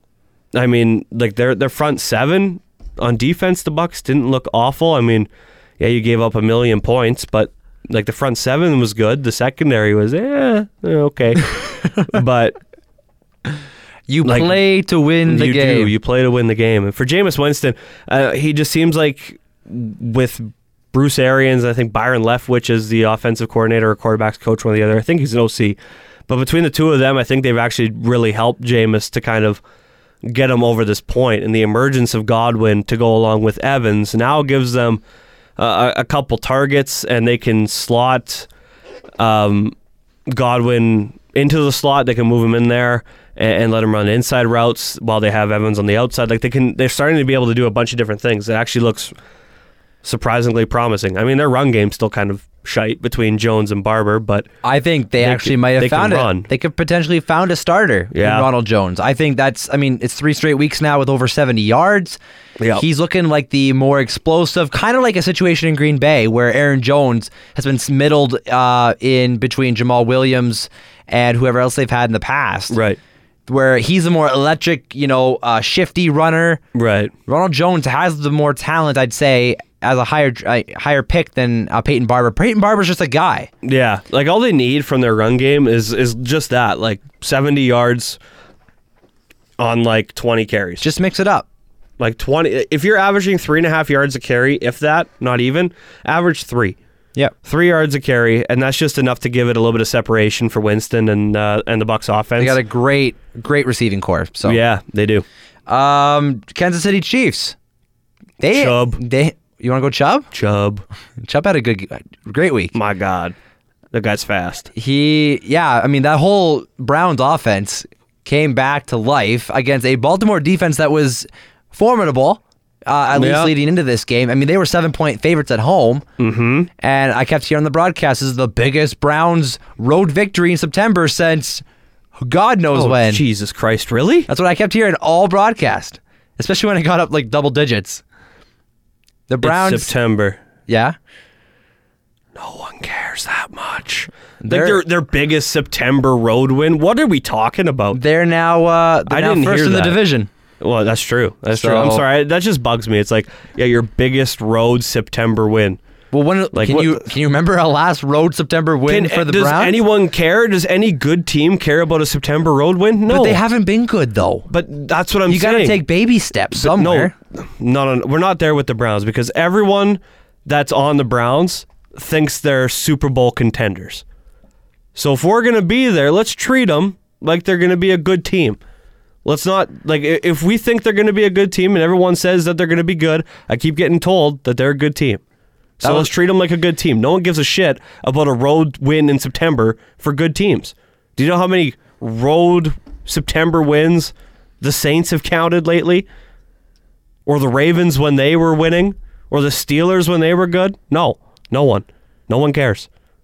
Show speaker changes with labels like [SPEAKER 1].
[SPEAKER 1] I mean, like their their front seven on defense, the Bucks didn't look awful. I mean, yeah, you gave up a million points, but like the front seven was good. The secondary was eh, eh, okay, but
[SPEAKER 2] You
[SPEAKER 1] Like,
[SPEAKER 2] play to win the
[SPEAKER 1] you
[SPEAKER 2] game.
[SPEAKER 1] do you play to win the game. And for Jameis Winston, uh, he just seems like with. Bruce Arians, I think Byron Leftwich is the offensive coordinator or quarterbacks coach, one or the other. I think he's an OC. But between the two of them, I think they've actually really helped Jameis to kind of get him over this point. And the emergence of Godwin to go along with Evans now gives them uh, a a couple targets, and they can slot um, Godwin into the slot. They can move him in there and, and let him run inside routes while they have Evans on the outside. Like they can, they're starting to be able to do a bunch of different things. It actually looks surprisingly promising. I mean, their run game's still kind of shite between Jones and Barber, but
[SPEAKER 2] I think they,
[SPEAKER 1] They
[SPEAKER 2] actually
[SPEAKER 1] could-
[SPEAKER 2] might have
[SPEAKER 1] they can
[SPEAKER 2] found it.
[SPEAKER 1] run.
[SPEAKER 2] They could potentially found a starter
[SPEAKER 1] Yeah.
[SPEAKER 2] in Ronald Jones. I think that's. I mean, it's three straight weeks now with over seventy yards.
[SPEAKER 1] Yep.
[SPEAKER 2] He's looking like the more explosive, kind of like a situation in Green Bay where Aaron Jones has been middled uh, in between Jamal Williams and whoever else they've had in the past.
[SPEAKER 1] Right.
[SPEAKER 2] Where he's a more electric, you know, uh, shifty runner.
[SPEAKER 1] right.
[SPEAKER 2] Ronald Jones has the more talent, I'd say, as a higher uh, higher pick than uh, Peyton Barber. Peyton Barber's just a guy.
[SPEAKER 1] Yeah, like all they need from their run game is is just that, like seventy yards on like twenty carries.
[SPEAKER 2] Just mix it up.
[SPEAKER 1] like twenty. If you're averaging three and a half yards a carry, if that, not even, average three,
[SPEAKER 2] Yep.
[SPEAKER 1] three yards a carry, and that's just enough to give it a little bit of separation for Winston and uh, and the Bucks offense.
[SPEAKER 2] They got a great, great receiving core. So
[SPEAKER 1] yeah, they do.
[SPEAKER 2] um, Kansas City Chiefs. They
[SPEAKER 1] Chubb.
[SPEAKER 2] They you want to go Chubb?
[SPEAKER 1] Chubb,
[SPEAKER 2] Chubb had a good, great week.
[SPEAKER 1] my God, that guy's fast.
[SPEAKER 2] He yeah, I mean that whole Browns offense came back to life against a Baltimore defense that was formidable. Uh, at
[SPEAKER 1] Yeah.
[SPEAKER 2] least leading into this game, I mean they were seven point favorites at home, mm-hmm. and I kept hearing on the broadcast this is the biggest Browns road victory in September since God knows
[SPEAKER 1] Oh,
[SPEAKER 2] when.
[SPEAKER 1] Jesus Christ, really?
[SPEAKER 2] That's what I kept hearing all broadcast, especially when it got up like double digits. The Browns,
[SPEAKER 1] It's September.
[SPEAKER 2] yeah,
[SPEAKER 1] No one cares that much. Like
[SPEAKER 2] They're-
[SPEAKER 1] their their biggest September road win. What are we talking about?
[SPEAKER 2] they're now uh, they're
[SPEAKER 1] I
[SPEAKER 2] now
[SPEAKER 1] didn't
[SPEAKER 2] first
[SPEAKER 1] hear
[SPEAKER 2] in the
[SPEAKER 1] that.
[SPEAKER 2] division.
[SPEAKER 1] Well, that's true. That's true. I'm
[SPEAKER 2] So-
[SPEAKER 1] sorry. That just bugs me. It's like, yeah, your biggest road September win.
[SPEAKER 2] Well, when
[SPEAKER 1] Like,
[SPEAKER 2] can
[SPEAKER 1] what-
[SPEAKER 2] you can you remember our last road September win
[SPEAKER 1] Can-
[SPEAKER 2] for the
[SPEAKER 1] does
[SPEAKER 2] Browns?
[SPEAKER 1] anyone care? Does any good team care about a September road win? No.
[SPEAKER 2] But they haven't been good though.
[SPEAKER 1] But that's what I'm
[SPEAKER 2] You got to
[SPEAKER 1] saying.
[SPEAKER 2] take baby steps
[SPEAKER 1] no,
[SPEAKER 2] somewhere.
[SPEAKER 1] no, no, we're not there with the Browns because everyone that's on the Browns thinks they're Super Bowl contenders. So if we're gonna be there, let's treat them like they're gonna be a good team. Let's not like i- if we think they're gonna be a good team and everyone says that they're gonna be good. I keep getting told that they're a good team. So
[SPEAKER 2] That was-
[SPEAKER 1] let's treat them like a good team. No one gives a shit about a road win in September for good teams. Do you know how many road September wins the Saints have counted lately? or the Ravens when they were winning, or the Steelers when they were good. No, no one, no one cares.